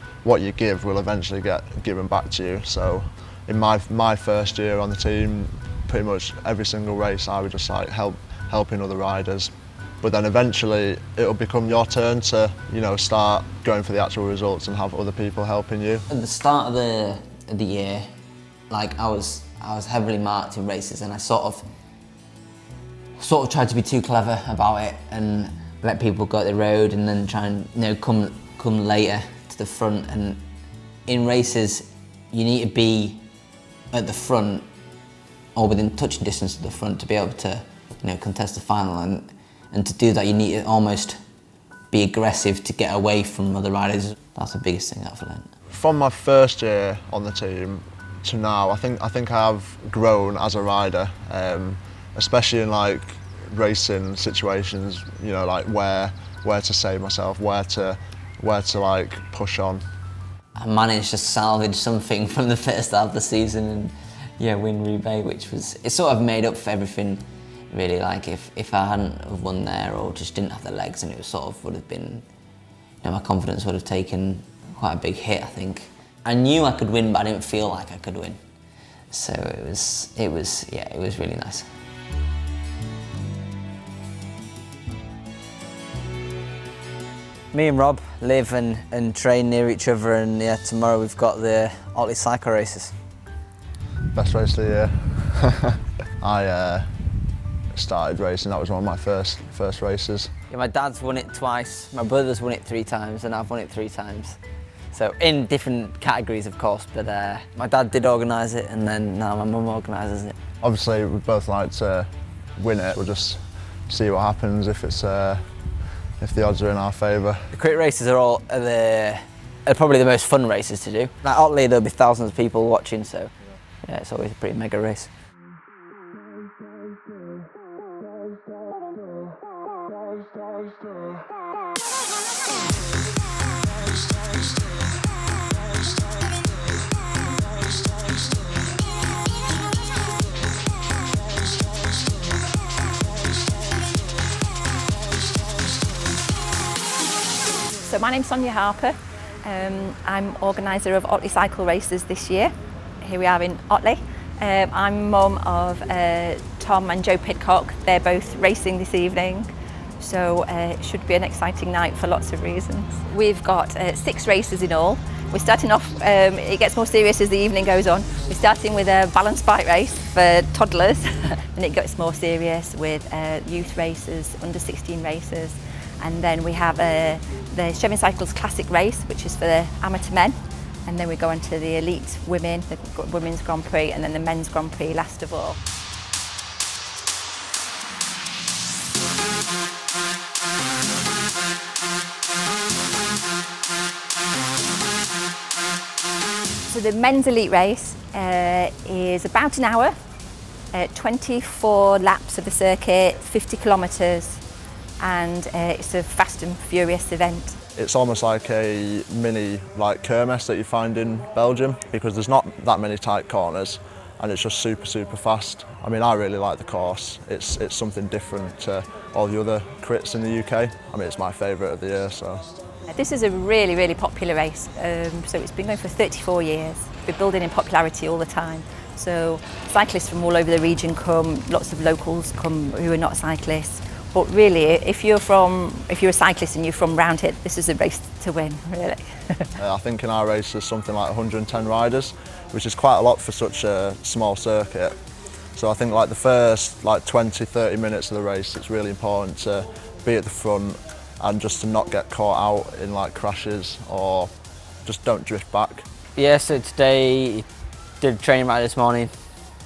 What you give will eventually get given back to you. So in my, my first year on the team, pretty much every single race I would just like help helping other riders. But then eventually it'll become your turn to, you know, start going for the actual results and have other people helping you. At the start of the, of the year, like I was, I was heavily marked in races and I sort of sort of tried to be too clever about it and let people go at the road and then try and you know come come later to the front and in races you need to be at the front or within touching distance of the front to be able to you know contest the final. And and to do that you need to almost be aggressive to get away from other riders. That's the biggest thing I've learned. From my first year on the team to now I think I think I've grown as a rider um, especially in like racing situations, you know, like where where to save myself, where to where to like push on. I managed to salvage something from the first half of the season and yeah, win Roubaix, which was it sort of made up for everything really. Like if if I hadn't have won there or just didn't have the legs, and it was sort of would have been, you know, my confidence would have taken quite a big hit. I think I knew I could win, but I didn't feel like I could win. So it was it was yeah, it was really nice. Me and Rob live and, and train near each other and yeah, tomorrow we've got the Otley Cycle Races. Best race of the year. I uh, started racing, that was one of my first first races. Yeah, my dad's won it twice, my brother's won it three times, and I've won it three times. So in different categories, of course, but uh, my dad did organise it, and then now my mum organises it. Obviously, we both like to win it. We'll just see what happens if it's uh, if the odds are in our favour. The crit races are all are the are probably the most fun races to do. At Otley, there'll be thousands of people watching, so yeah, it's always a pretty mega race. My name's Sonia Harper. Um, I'm organiser of Otley Cycle Races this year. Here we are in Otley. Um, I'm mum of uh, Tom and Joe Pidcock. They're both racing this evening. So uh, it should be an exciting night for lots of reasons. We've got uh, six races in all. We're starting off, um, it gets more serious as the evening goes on. We're starting with a balance bike race for toddlers and it gets more serious with uh, youth races, under 16 races. And then we have uh, the Chevin Cycles Classic race, which is for the amateur men. And then we go on to the elite women, the women's Grand Prix, and then the men's Grand Prix last of all. So the men's elite race uh, is about an hour, uh, 24 laps of the circuit, 50 kilometres, and uh, it's a fast and furious event. It's almost like a mini like kermesse that you find in Belgium because there's not that many tight corners and it's just super super fast. I mean I really like the course. It's it's something different to all the other crits in the UK. I mean it's my favourite of the year so. This is a really really popular race um, so it's been going for 34 years. We're building in popularity all the time. So cyclists from all over the region come, lots of locals come who are not cyclists but really, if you're from, if you're a cyclist and you're from round here, this is a race to win, really. I think in our race there's something like 110 riders, which is quite a lot for such a small circuit. So I think like the first like 20, 30 minutes of the race, it's really important to be at the front and just to not get caught out in like crashes or just don't drift back. Yeah, so today did training ride this morning,